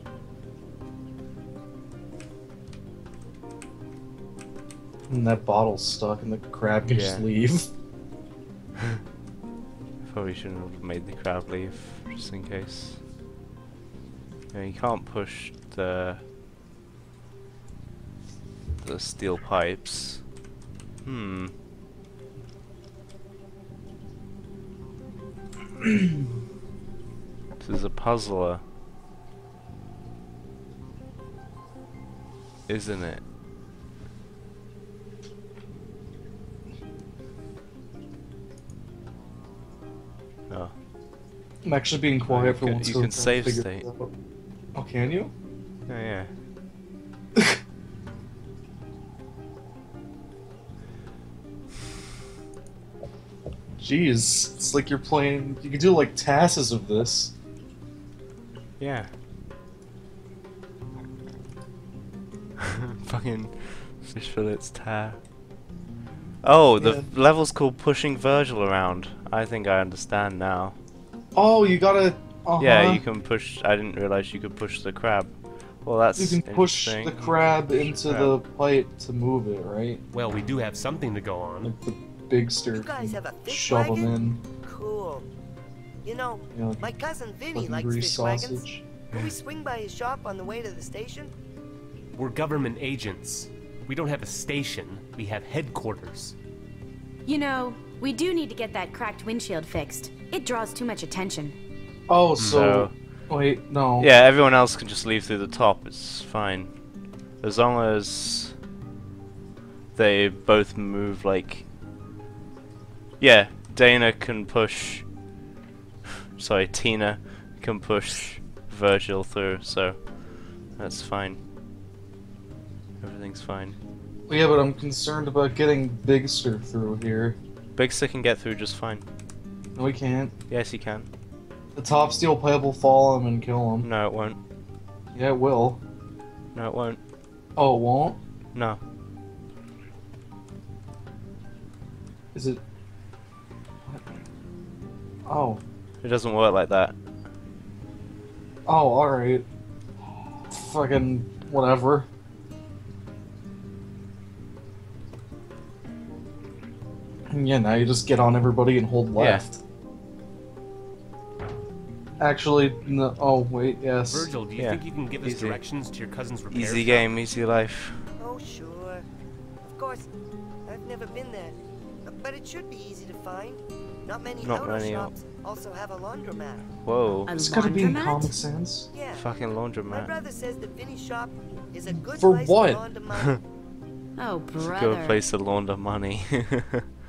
And that bottle's stuck, and the crab can just leave. Probably shouldn't have made the crab leave, just in case. You can't push the the steel pipes. Hmm. this is a puzzler. Isn't it? I'm actually being quiet for once. you can I'm trying to save state. Oh, can you? Oh yeah. Jeez, it's like you're playing. You could do like tasks of this. Yeah. Fucking fish fillets tear. Oh, the Yeah. level's called pushing Virgil around. I think I understand now. Oh, you gotta. Uh-huh. Yeah, you can push. I didn't realize you could push the crab. Well, that's You can push the crab Push into crab. the plate to move it, right? Well, we do have something to go on. Like the big stir. You guys have a fish shove them wagon? in. Cool. You know, You know, like my cousin Vinny likes grease fish wagons. sausage. Can we swing by his shop on the way to the station? We're government agents. We don't have a station, we have headquarters. You know, we do need to get that cracked windshield fixed. It draws too much attention. Oh, hmm. so. So- Wait, no. Yeah, everyone else can just leave through the top. It's fine, as long as they both move like. Yeah, Dana can push. Sorry, Tina can push Virgil through, so that's fine. Everything's fine. Yeah, but I'm concerned about getting Big Stir through here. Big Stick can get through just fine. No, we can't. Yes, he can. The top steel pipe will fall on him and kill him. No, it won't. Yeah, it will. No, it won't. Oh, it won't? No. Is it. What? Oh. It doesn't work like that. Oh, alright. Fucking whatever. And yeah, now you just get on everybody and hold Yeah. Left. Actually, no. Oh, wait, yes. Virgil, do you Yeah, think you can give us directions to your cousin's repair Easy shop? game, easy life. Oh, sure. Of course, I've never been there. But it should be easy to find. Not many Not auto many, uh, shops also have a laundromat. Whoa. A It's gotta be in laundromat? Comic Sans. Yeah. Fucking My laundromat. brother says that Vinny's shop is a good For place what? to launder money. Oh, brother. It's a good place to launder money.